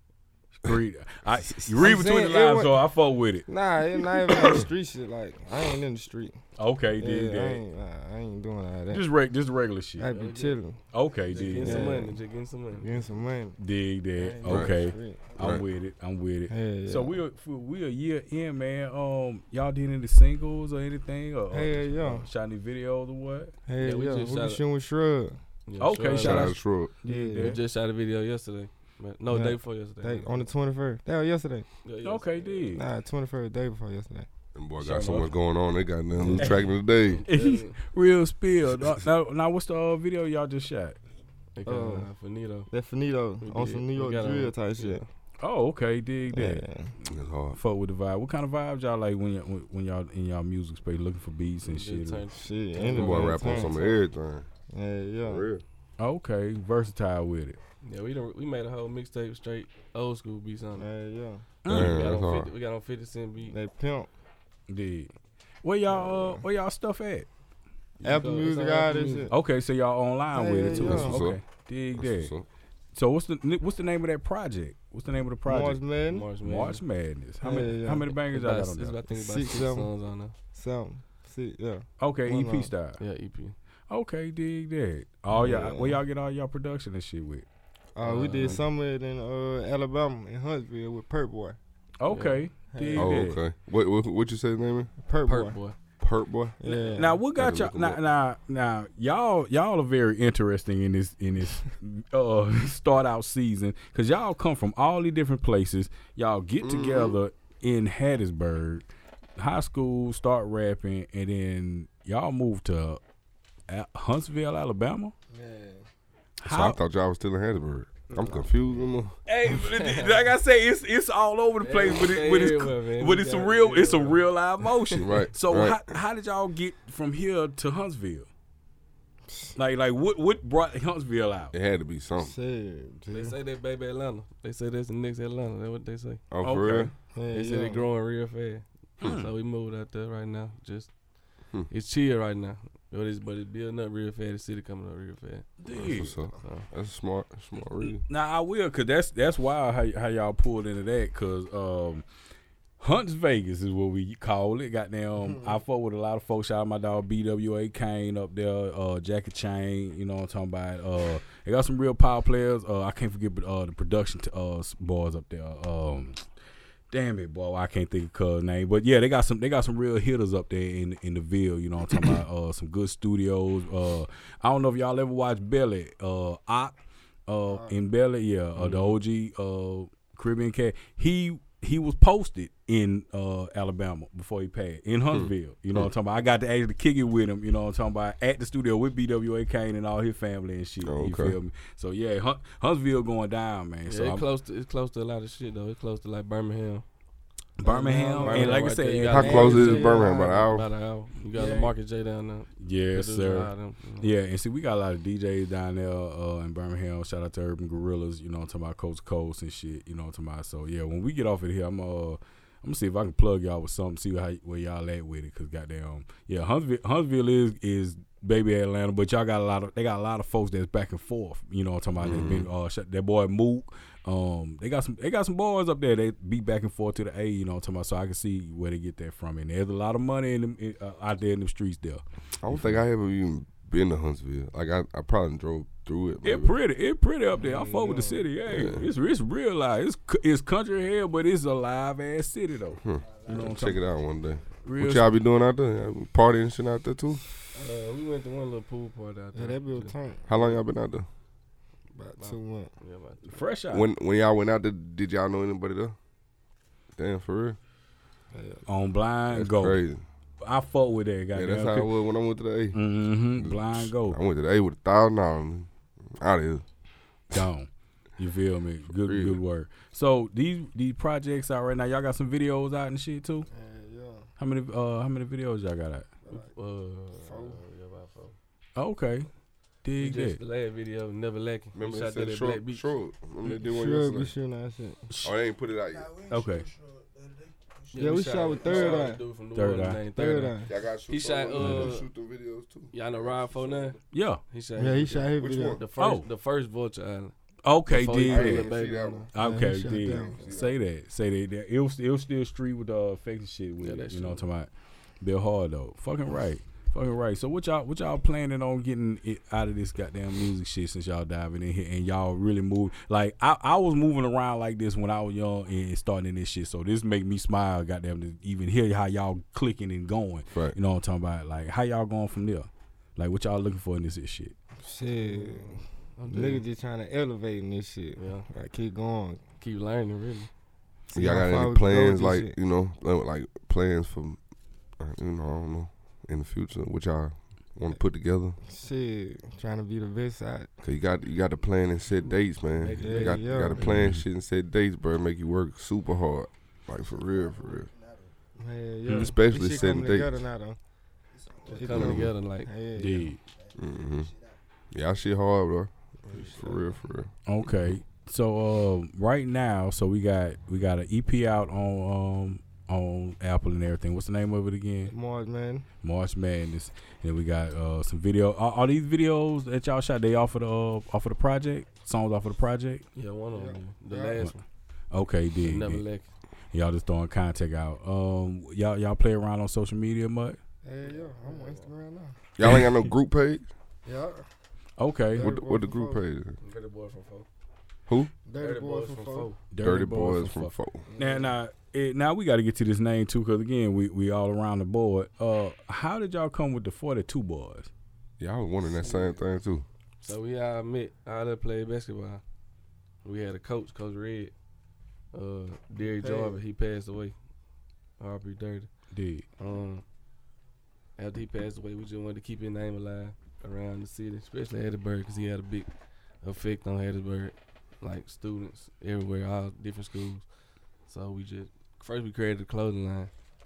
Read, I you read between I'm the saying it lines, wa- so I fuck with it. Nah, it's not even like street shit. Like I ain't in the street. Okay, Yeah, dig I, that. ain't, nah, I ain't doing all that. Just reg, just regular shit. I be chilling, Okay, Just getting dig some that. Yeah. money. Just getting some money. getting some money. Dig that. Ain't doing Eh, Okay, shit. I'm Right. with it. I'm with it. Hell yeah. So we are, we a year in, man. Um, y'all did any singles or anything or, or Hell yeah. uh, shot any videos or what? Hell Yeah, yeah, we we, just be shot it. shooting with Shrug. Yeah, Okay, sure. shout Shout out- out Shrug. Dig Yeah. We that. just shot a video yesterday. man. No, Yeah. day before yesterday. They, on the twenty first. That was yesterday. Yeah, yesterday. Okay, dig. Nah, twenty first day before yesterday. Them boy Shout got so out. much going on. They got nothing lose track of the day. I'm telling you, Real spill. now, now, now what's the uh, video y'all just shot? They got Oh. uh, Finito. That finito We on did. some New We York got drill on- type yeah. shit. Oh, okay, dig Yeah. that. It's hard. Fuck with the vibe. What kind of vibes y'all like when y'all, when- when y'all in y'all music space looking for beats We and just shit? turned- Shit. Them and Them the boy man rap on turned- some of everything. Yeah, For yeah. real. Okay, versatile with it. Yeah, we done, we made a whole mixtape straight old school beats on it. Yeah, yeah. Damn, Uh. we, got that's on hard. 50, we got on 50 Cent beat. They pimp. Dig. Where y'all uh, where y'all stuff at? Apple It's on Music, all Apple that Music. shit. Okay, so y'all online with it too. Yeah, yeah, yeah. Okay, dig That's that. what's up. So what's the what's the name of that project? What's the name of the March project? Madness. March, March Madness. How Yeah, many yeah. how many bangers Madness. y'all got It's on about, it's there? about, I think about Six, six, seven. songs on there. Something. See, yeah. Okay, one EP line. style. Yeah, EP. Okay, dig that. All Yeah. y'all where y'all get all y'all production and shit with? Uh, we Uh, did somewhere in uh, Alabama in Huntsville with Perp Boy. Okay, dig Oh, that. okay. What, what what you say his name is? Perp, Perk Boy. boy. Perk boy. Yeah. Now what got Gotta y'all? look 'em Now, up. now, now, y'all, y'all are very interesting in this in this uh, start out season because y'all come from all the different places. Y'all get Mm-hmm. together in Hattiesburg, high school, start rapping, and then y'all move to uh, Huntsville, Alabama. So I How? thought y'all was still in Hattiesburg. I'm confused. I'm hey, like I say, it's it's all over the place, but it, but it's Everywhere, man. but We it's a got- real it's a real live motion. Right, So right. how how did y'all get from here to Huntsville? Like like what what brought Huntsville out? it had to be something. Shit. They G. say that baby Atlanta. They say that's the next Atlanta. That's what they say. Oh, for Okay. real? Yeah, They said yeah. it growing real fast. so we moved out there right now. Just Hmm. it's chill right now. But it's but it's building up real fast. The city coming up real fast. That's Dude. what's up. So That's smart. Smart reading. Now I will cause that's that's wild how how y'all pulled into that cause um Hunts Vegas is what we call it. Goddamn, I fuck with a lot of folks. Shout out my dog BWA Kane up there, uh, Jackie Chain. You know what I'm talking about. Uh, they got some real power players. Uh, I can't forget uh, the production t- uh, s- boys up there. Um, damn it, boy, I can't think of cuz name. But yeah, they got some they got some real hitters up there in in the Ville. You know what I'm talking about. Uh, some good studios. Uh, I don't know if y'all ever watched Belly. Uh, Ock, uh, in Belly, yeah, uh, the OG uh Caribbean cat. He he was posted in uh, Alabama before he passed in Huntsville. You know what I'm talking about? I got to actually kick it with him. You know what I'm talking about? At the studio with BWA Kane and all his family and shit. Oh, You okay. feel me? So yeah, Hun- Huntsville going down, man. Yeah, so I'm- it's close to it's close to a lot of shit though. It's close to like Birmingham. Birmingham, Birmingham and like I right there, said, you got How Atlanta, close is yeah, Birmingham? About an hour? About an hour. You got Yeah. a market J down there. yes, Producers sir. hire them, you know. Yeah, and see, we got a lot of DJs down there uh, in Birmingham. Shout out to Urban Gorillas, you know, what I'm talking about Coast to Coast and shit, you know, what I'm talking about. So yeah, when we get off of here, I'm uh, I'm gonna see if I can plug y'all with something, see how where y'all at with it, cause goddamn, yeah, Huntsville, Huntsville is is baby Atlanta, but y'all got a lot of they got a lot of folks that's back and forth, you know, what I'm talking about. That's been uh, shut- that boy Mook, um, they got some they got some boys up there. They be back and forth to the A, you know, what I'm talking about. So I can see where they get that from, and there's a lot of money in them in, uh, out there in them streets there. I don't think I ever even been to Huntsville. Like I, I probably drove through it. It maybe. pretty, it pretty up there. I fuck with the city. Yeah, it's it's real live. It's c- it's country hell, but it's a live ass city though. You know what I'm Hmm. Check talking? it out one day. Real what y'all be doing out there? Y'all be Partying and shit out there too? Uh, we went to one little pool party out Yeah, there. that be a Shit. tank. How long y'all been out there? About two months. Yeah, about that. fresh out When when y'all went out there, did y'all know anybody there? Damn, for real. on blind That's go. crazy. I fuck with that Yeah, goddamn. that's how it was when I went to the A. mm-hmm. Blind I go went to the A with a thousand dollars. Out of here. gone. You feel me? Good real. good word. So these these projects out right now. Y'all got some videos out and shit too. Yeah, yeah. How many uh how many videos y'all got out? Uh, Four. yeah, about four. Okay, We dig just that. the last video, never lacking. Remember we they shot that said at shrug, Black Beach. shrug. Remember they did one Shrug, we yesterday? shooting that shit. Oh, they ain't put it out yet. Okay. Yeah, we shot with we Third shot Eye. the dude from New Third Orleans Eye. named Third Eye. eye. Y'all got shoot He shot, some- uh, shoot the videos too. Y'all know Rod 49? Yeah. He shot. Yeah, he shot his Which video. one? The first, Oh. the first Vulture Island. Okay, Before you I dig did that. it. didn't see that one. Yeah, Okay, he shot dig. that one. Say that. Say that. that. It was it was still street with the uh, effects and shit with Yeah, it. that You know what shit. I'm talking about? They're hard though. Fucking right. Fucking right. So what y'all what y'all planning on getting it out of this goddamn music shit since y'all diving in here and y'all really move like I, I was moving around like this when I was young and starting this shit. So this make me smile, goddamn, to even hear how y'all clicking and going. Right. You know what I'm talking about? Like how y'all going from there? Like what y'all looking for in this shit? Shit. I'm just- Niggas just trying to elevate in this shit. Yeah, Like, keep going. keep learning, really. See Y'all how got any far we can go with plans this like shit. you know like- like plans for uh, you know I don't know in the future which y'all want to put together? Shit. Trying to be the best out. Cause you got you got to plan and set dates, man. Make it You got, big, yeah. got to Mm-hmm. plan shit and set dates, bro. Make you work super hard, like for real, for real. Man, yeah. Especially This shit setting coming dates. together now, though. It's coming Mhm. together like Yeah, yeah. Dig. Mm-hmm. Y'all shit hard, bro. For real, for real. Okay. So uh, right now, so we got we got an EP out on um on Apple and everything. What's the name of it again? Mars, man. March Madness. And then we got uh some video. Are, are these videos that y'all shot? They off of the uh, off of the project songs off of the project. yeah, one of them. The Yeah. last one, Okay, dig. never it. lacking. Y'all just throwing contact out. Um, y'all y'all play around on social media much? Hey, yo. I'm on Instagram now. Y'all ain't got no group page. Yeah. Okay. Yeah. What the- what the group page? Is? Dirty boy from four. Dirty, Boys from Four. Dirty boys from Fuck. four. Now, now, it, now we got to get to this name too, because again, we we all around the board. Uh, how did y'all come with the forty-two boys? Y'all was wondering that same thing too. So we all met. All that played basketball. We had a coach, Coach Red. Uh, Derrick Hey. Jarvis, he passed away. R.B. Dirty. Did Um, after he passed away, we just wanted to keep his name alive around the city, especially Hattiesburg, because he had a big effect on Hattiesburg, like students everywhere, all different schools. So we just first we created the clothing line,